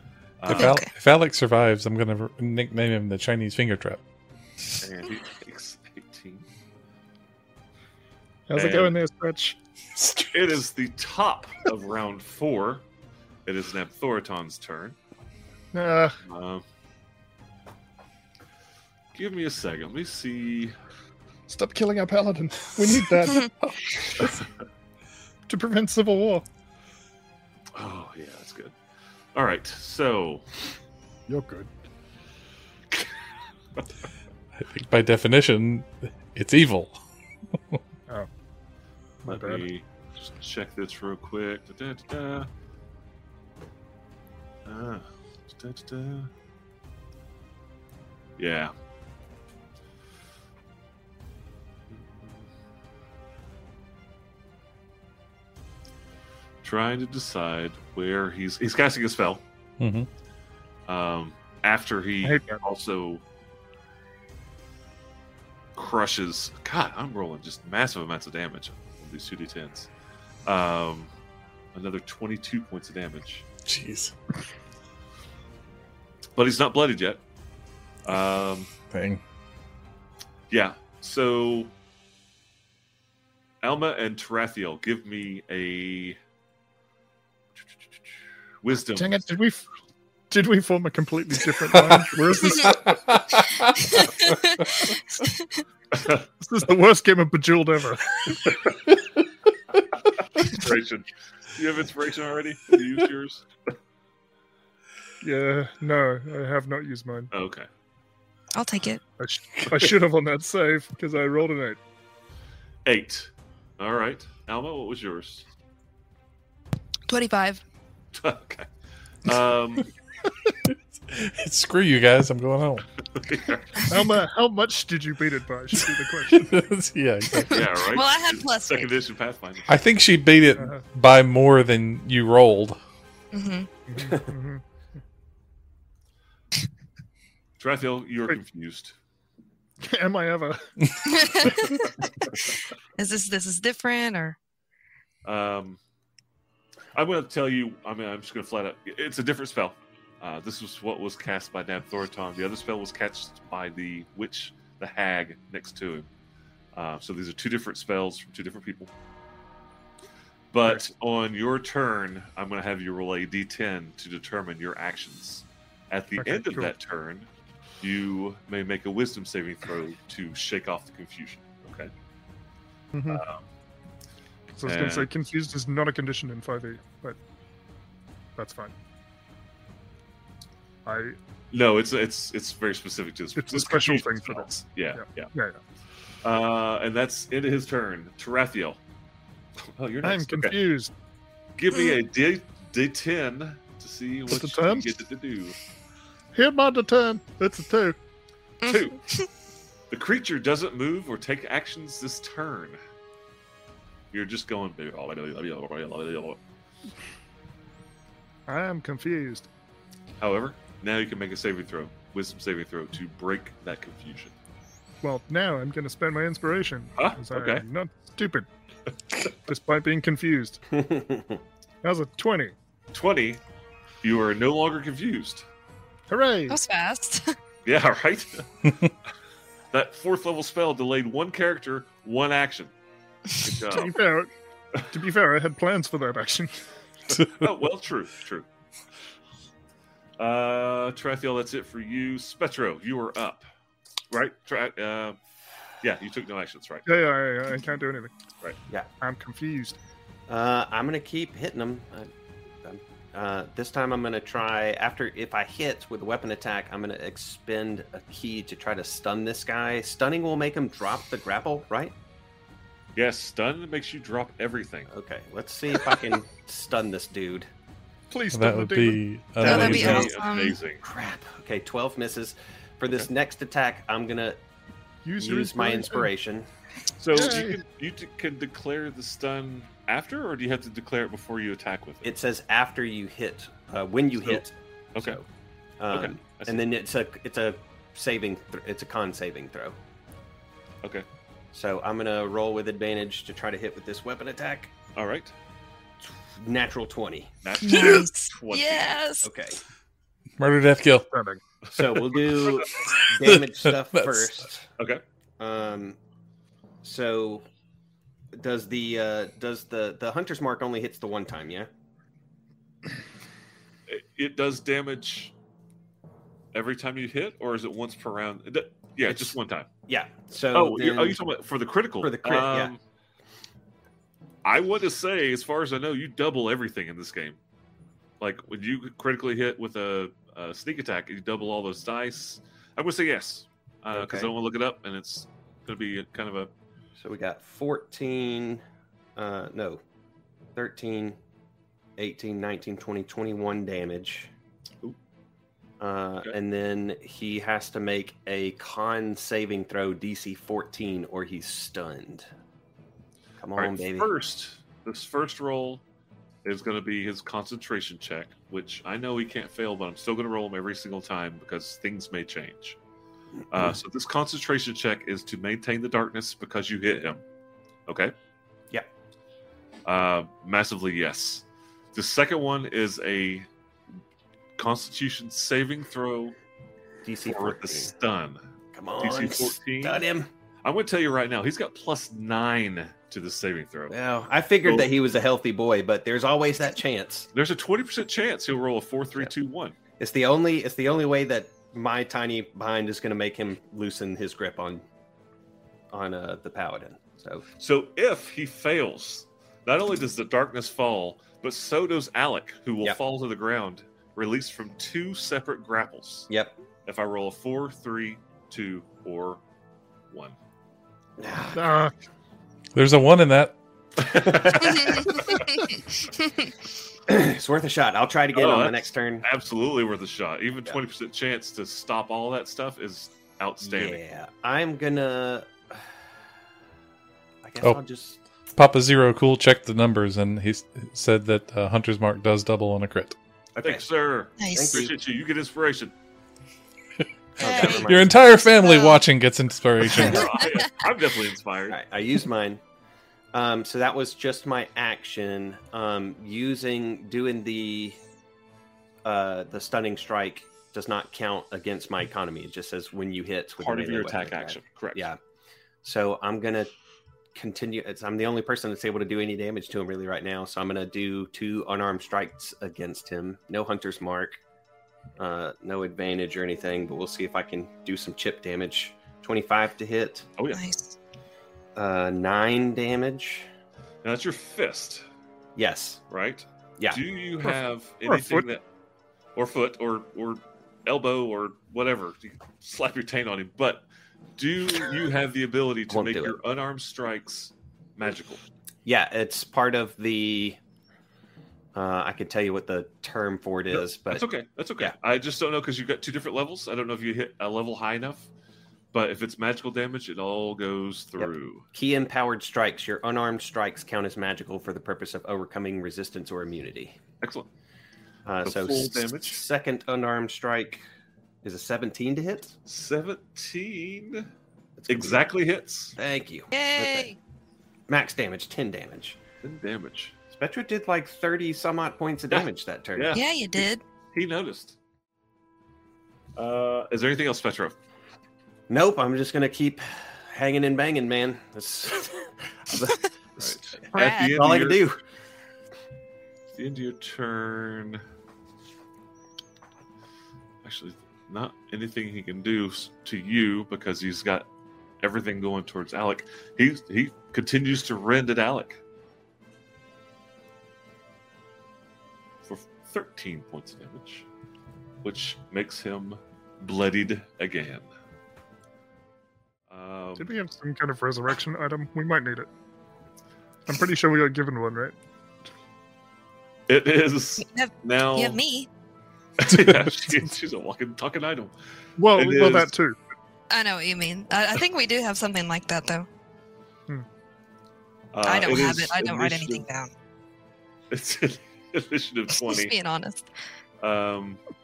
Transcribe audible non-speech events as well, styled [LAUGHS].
If, Uh, Al- Oh, Okay. if Alex survives, I'm going to nickname him the Chinese finger trap. and he takes 18. How's it And- going there, Stretch? It is the top of round four. It is Napthoraton's turn. Nah, Um, give me a second. Let me see. stop killing our paladin. We need [LAUGHS] that to prevent civil war. Oh, yeah, that's good. All right, so You're good. I think by definition, it's evil. My let bad. me just check this real quick. Da, da, da, da. Ah, da, da, da. Yeah. Trying to decide where he's he's casting a spell. Mm-hmm. Um, after I he hate that. also crushes. God, I'm rolling just massive amounts of damage on these two d10s. Um, another 22 points of damage, Jeez. but he's not blooded yet. Um, Thing. yeah. So, Alma and Tarathiel, give me a wisdom. Dang it! Did we f- did we form a completely different [LAUGHS] line? Where is this? This is the worst game of Bejeweled ever. inspiration. You have inspiration already? Have you used yours? Yeah, no, I have not used mine. Oh, okay. I'll take it. I, sh- I should have on that save because I rolled an eight. Eight. All right. Alma, what was yours? 25. [LAUGHS] okay. Um, [LAUGHS] [LAUGHS] Screw you guys. I'm going home. [LAUGHS] How, mu- how much did you beat it by? Should be the [LAUGHS] question. yeah. Exactly. yeah, right. Well, I had plus second eight. edition Pathfinder. I think she beat it Uh, by more than you rolled. hmm mhm, Tarathiel, you are Wait. confused. mhm. [LAUGHS] Am I ever? [LAUGHS] is this this is different or Um, I'm going to tell you. I mean, I'm just going to flat out. It's a different spell. Uh, this was what was cast by Nab Thoriton. The other spell was cast by the witch, the hag next to him. Uh, so these are two different spells from two different people. But on your turn, I'm going to have you roll a d10 to determine your actions. At the Okay, end of cool. that turn, you may make a wisdom saving throw to shake off the confusion. Okay. Mhm. So I was going Mm-hmm. to and- say, confused is not a condition in 5e, but that's fine. I No, it's it's it's very specific to this. It's a this special confusion thing for spell. this. Yeah, yeah. yeah, Uh, and that's into his turn. Tarathiel. Oh, you're yeah. I'm next. Okay. confused. Give me a D D10 to see what the you terms? get it to do. Here, my turn. It's a two. Mm. Two. the creature doesn't move or take actions this turn. You're just going. I am confused. However, now you can make a saving throw, wisdom saving throw, to break that confusion. Well, now I'm going to spend my inspiration. Huh? 'cause I'm Okay. not stupid, despite being confused. How's a 20? 20. You are no longer confused. Hooray! that was [LAUGHS] fast. Yeah, right? that fourth level spell delayed one character, one action. Good To be job. fair, to be fair, I had plans for that action. [LAUGHS] oh, well, true, true. Uh, Tarathiel, that's it for you. Spetro, you are up. Right? Tra- uh, yeah, you took no actions, right? Yeah, yeah, yeah, yeah, I can't do anything. Right. Yeah. I'm confused. [LAUGHS] Uh, I'm gonna keep hitting them. I, I'm- uh, this time I'm gonna try after if I hit with a weapon attack, I'm gonna expend a key to try to stun this guy. Stunning will make him drop the grapple, right? Yes, stun makes you drop everything. Okay, let's see if I can stun this dude. Please stop That the would demon. be That would would Oh, be amazing. awesome. amazing. Crap. Okay, twelve misses. For this next attack, I'm gonna Use, your use my inspiration. So Yay. you can, you t- can declare the stun after, or do you have to declare it before you attack with it? It says after you hit, uh, when you So- hit. Oh, okay. so, um, Okay, I see. And then it's a it's a saving th- it's a con saving throw. Okay. So I'm gonna roll with advantage to try to hit with this weapon attack. All right. Natural twenty. Natural Nice. 20. yes. Okay. Murder, death, kill. Stunning. So we'll do damage stuff That's- first. Okay. Um. So does the uh does the the hunter's mark only hits the one time? Yeah. it, it does damage every time you hit, or is it once per round? It do- yeah, It's- just one time. Yeah. So Oh, you, then- oh, you're talking about for the critical. Um, For the crit, yeah. I want to say, as far as I know, you double everything in this game. Like when you critically hit with a, a sneak attack, you double all those dice. I'm going to say yes because Okay. I don't want to look it up, and it's going to be kind of a So we got 14, uh, no, 13, 18, 19, 20, 21 damage. Ooh. Uh, Okay. And then he has to make a con saving throw DC 14 or he's stunned. Come on, All right, baby. First, this first roll is going to be his concentration check, which I know he can't fail, but I'm still going to roll him every single time because things may change. Mm-hmm. Uh, so this concentration check is to maintain the darkness because you hit him. Okay. Yeah. Uh, massively yes. The second one is a Constitution saving throw DC for the 14. stun. Come on, DC 14. stun him. I'm going to tell you right now, he's got plus nine to the saving throw. Well, I figured that he was a healthy boy, but there's always that chance. There's a 20% chance he'll roll a four, three, two, one. It's the only it's the only way that my tiny mind is going to make him loosen his grip on on uh, the paladin. So So if he fails, not only does the darkness fall, but so does Alec, who will Yeah. fall to the ground, released from two separate grapples. yep, [CLEARS THROAT] If I roll a four, three, two, or one. Ah, There's a one in that. it's worth a shot. I'll try to get Oh, on the that's- next turn. Absolutely worth a shot. Even Yeah. twenty percent chance to stop all that stuff is outstanding. Yeah, I'm gonna. [SIGHS] I guess Oh. I'll just. Papa Zero Cool checked the numbers and he s- said that uh, Hunter's Mark does double on a crit. Okay. Thanks, sir. [LAUGHS] Nice. Thank you. Appreciate you. You [LAUGHS] get inspiration. [LAUGHS] Oh, never Hey. mind. Your entire family Wow. watching gets [LAUGHS] inspiration. I, am definitely All inspired. right, I used mine. Um, so that was just my action. Um, using doing the uh, the stunning strike does not count against my economy. It just says when you hit with a Part of melee your weapon attack attack. action. Correct. Yeah. So I'm gonna continue. It's, I'm the only person that's able to do any damage to him really right now. So I'm gonna do two unarmed strikes against him. No hunter's mark, uh, no advantage or anything. But we'll see if I can do some chip damage. 25 to hit, Nice. uh, nine damage. Now that's your fist, Yes. right? Yeah. Do you Or- have or a anything foot. that, or foot, or or elbow, or whatever? You can slap your taint on him. But do you have the ability to Won't make do your unarmed strikes magical? Yeah, it's part of the. Uh, I could tell you what the term for it No, is, but That's okay. That's okay. yeah. I just don't know because you've got two different levels. I don't know if you hit a level high enough, but if it's magical damage, it all goes through. key empowered strikes. Your unarmed strikes count as magical for the purpose of overcoming resistance or immunity. Excellent. Uh, The so full s- damage. Second unarmed strike is a 17 to hit. 17 That's gonna be- exactly hits. Thank you. Yay! Max damage, 10 damage. 10 damage. Spectra did like 30 some odd points of Yeah. damage that turn. Yeah. Yeah, you did. He noticed. Uh, is there anything else, Petro? Nope, I'm just gonna keep hanging and banging, man. [LAUGHS] [LAUGHS] That's, that's Brad. end all of I can your- do. the end of your turn. Actually, not anything he can do s- to you because he's got everything going towards Alec. He he continues to rend at Alec for thirteen points of damage, which makes him bloodied again. Um, did we have some kind of resurrection item? We might need it. I'm pretty sure we got given one, right? It is You have, now. you have me. [LAUGHS] yeah, she- she's a walking, talking item. Well, It well, is. that too. I know what you mean. I, I think we do have something like that, though. Uh, I don't have is it. I don't write initiative- anything down. It's in initiative [LAUGHS] Just 20. being honest. Um,